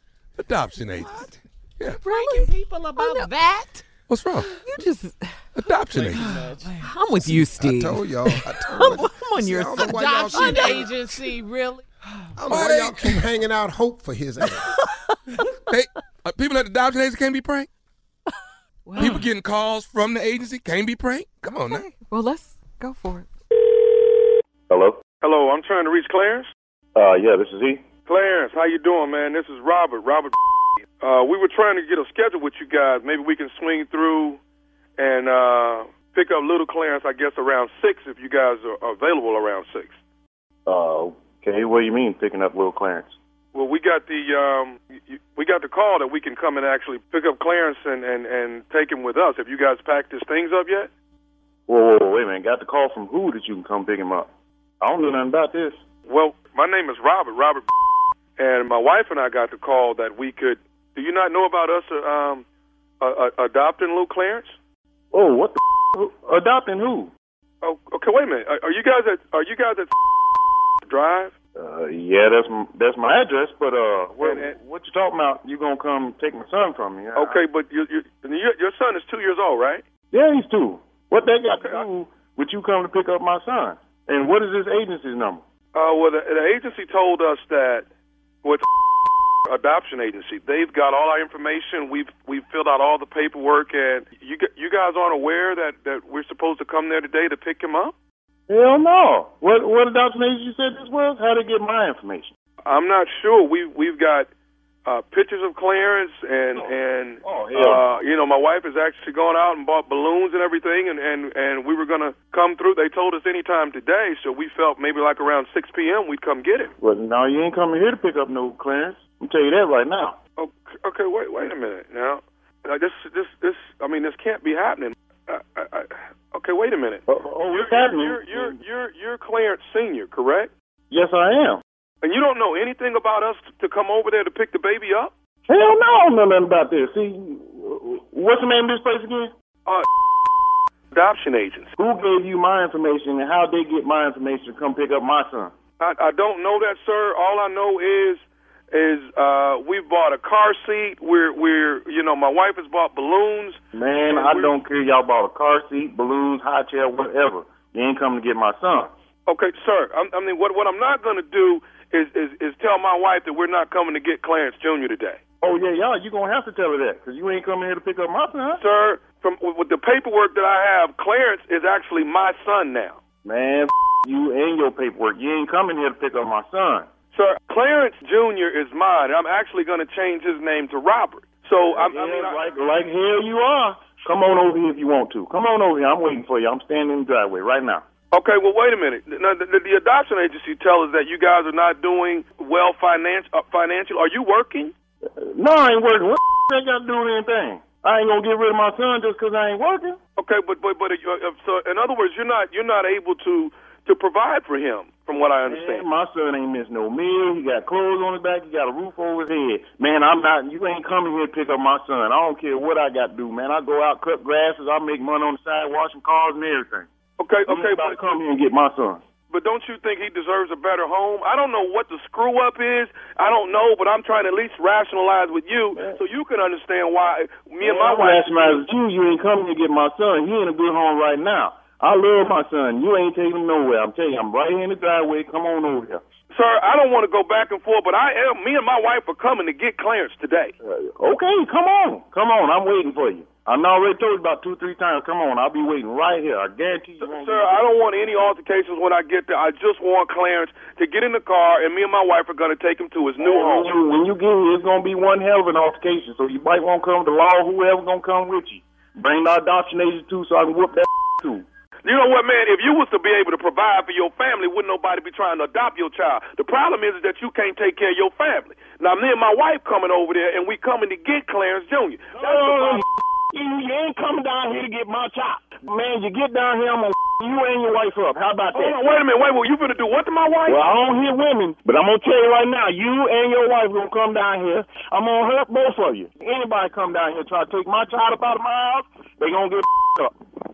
Adoption agency. Yeah. Breaking people about that. What's wrong? You just, Adoption agency. I'm with you, I Steve. told y'all. I told you. I'm on See, your I don't know why y'all Adoption keep, I agency, really? don't know why y'all keep hanging out hope for his ass. They, uh, people at the adoption agency can't be pranked. People getting calls from the agency can't be pranked. Come on now. Well, let's go for it. Hello? Hello, I'm trying to reach Clarence. Uh, yeah, this is he. Clarence, how you doing, man? This is Robert. Robert. Uh, we were trying to get a schedule with you guys. Maybe we can swing through and uh, pick up little Clarence, I guess, around six if you guys are available around six. Uh, okay, what do you mean picking up Lil Clarence? Well, we got the um, y- y- we got the call that we can come and actually pick up Clarence and, and, and take him with us. Have you guys packed his things up yet? Whoa, whoa, whoa, wait a minute. Got the call from who that you can come pick him up? I don't know nothing about this. Well, my name is Robert. Robert, and my wife and I got the call that we could. Do you not know about us uh, um, uh, uh, adopting little Clarence? Oh, what the who- Adopting who? Oh, okay. Wait a minute. Are, are you guys at? Are you guys at Drive? Uh, yeah, that's m- that's my address, but uh, what, And- and- what you talking about? You gonna come take my son from me? I- Okay, but you, you, your your son is two years old, right? yeah, he's two. What they got Okay, I- to do with you coming to pick up my son? And what is this agency's number? Uh, well, the, the agency told us that with adoption agency, they've got all our information. We've we've filled out all the paperwork, and you gu- you guys aren't aware that that we're supposed to come there today to pick him up. Hell no. What what adoption agency you said this was? How they get my information? I'm not sure. We we've got uh, pictures of Clarence and and Oh, hell. uh, you know my wife has actually gone out and bought balloons and everything, and and and we were gonna come through. They told us any time today, so we felt maybe like around 6 p.m. we'd come get it. Well, no, you ain't coming here to pick up no Clarence. I'm tell you that right now. Okay, okay wait wait a minute now. Uh, this this this I mean this can't be happening. I, I, I, okay, wait a minute. Oh, oh You're, what's happening? you're you're you're you're Clarence Senior, correct? Yes, I am. And you don't know anything about us to come over there to pick the baby up? Hell no, I don't know nothing about this. See, what's the name of this place again? Uh, adoption agents. Who gave you my information and how they get my information to come pick up my son? I, I don't know that, sir. All I know is is uh we've bought a car seat. We're we're you know my wife has bought balloons. Man, I don't care. Y'all bought a car seat, balloons, high chair, whatever. You ain't coming to get my son. Okay, sir. I'm, I mean, what what I'm not going to do is, is is tell my wife that we're not coming to get Clarence Jr. today, Oh yeah, y'all, you gonna have to tell her that, 'cause you ain't coming here to pick up my son. sir. From with with the paperwork that I have, Clarence is actually my son now, Man, you and your paperwork. You ain't coming here to pick up my son. sir. Clarence Jr. is mine. I'm actually going to change his name to Robert. So I'm, Yeah, I mean, I, like, like hell you are. Come on over here if you want to. Come on over here. I'm waiting for you. I'm standing in the driveway right now. Okay, well, wait a minute. Now, the, the adoption agency tells us that you guys are not doing well finan- uh, financially. Are you working? No, I ain't working. What the that got to do with anything? I ain't gonna get rid of my son just 'cause I ain't working. Okay, but but but uh, uh, so in other words, you're not you're not able to to provide for him, from what I Man, understand. my son ain't missed no meal. He got clothes on his back. He got a roof over his head. Man, I'm not. You ain't coming here to pick up my son. I don't care what I got to do, man. I go out, cut grasses. I make money on the side, washing cars and everything. Okay, You ain't okay, about to but, come here and get my son. but don't you think he deserves a better home? I don't know what the screw up is. I don't know, but I'm trying to at least rationalize with you so you can understand why me and I'm my wife. rationalizing with you. You ain't coming to get my son. He in a good home right now. I love my son. You ain't taking him nowhere. I'm telling you, I'm right here in the driveway. Come on over here. Sir, I don't want to go back and forth, but I am. Me and my wife are coming to get Clarence today. Uh, Okay, come on. Come on. I'm waiting for you. I done already told you about two, three times. Come on. I'll be waiting right here. I guarantee you. won't Sir, I don't want any altercations when I get there. I just want Clarence to get in the car, and me and my wife are going to take him to his new when home. you, when you get here, it's gonna be one hell of an altercation. So you might want to come to law, whoever gonna come with you. Bring the adoption agent too, so I can whoop that too. You know what, man? If you was to be able to provide for your family, wouldn't nobody be trying to adopt your child? The problem is, is that you can't take care of your family. Now, me and my wife coming over there, and we coming to get Clarence Jr. That's the Oh, problem. you, you ain't coming down here to get my chop. Man, you get down here, I'm gonna you and your wife up. How about Hold that? on, wait a minute, wait, what you gonna do what to my wife? Well, I don't hear women, but I'm gonna tell you right now, you and your wife gonna come down here. I'm gonna hurt both of you. Anybody come down here try to take my child up out of my house, they gonna get up.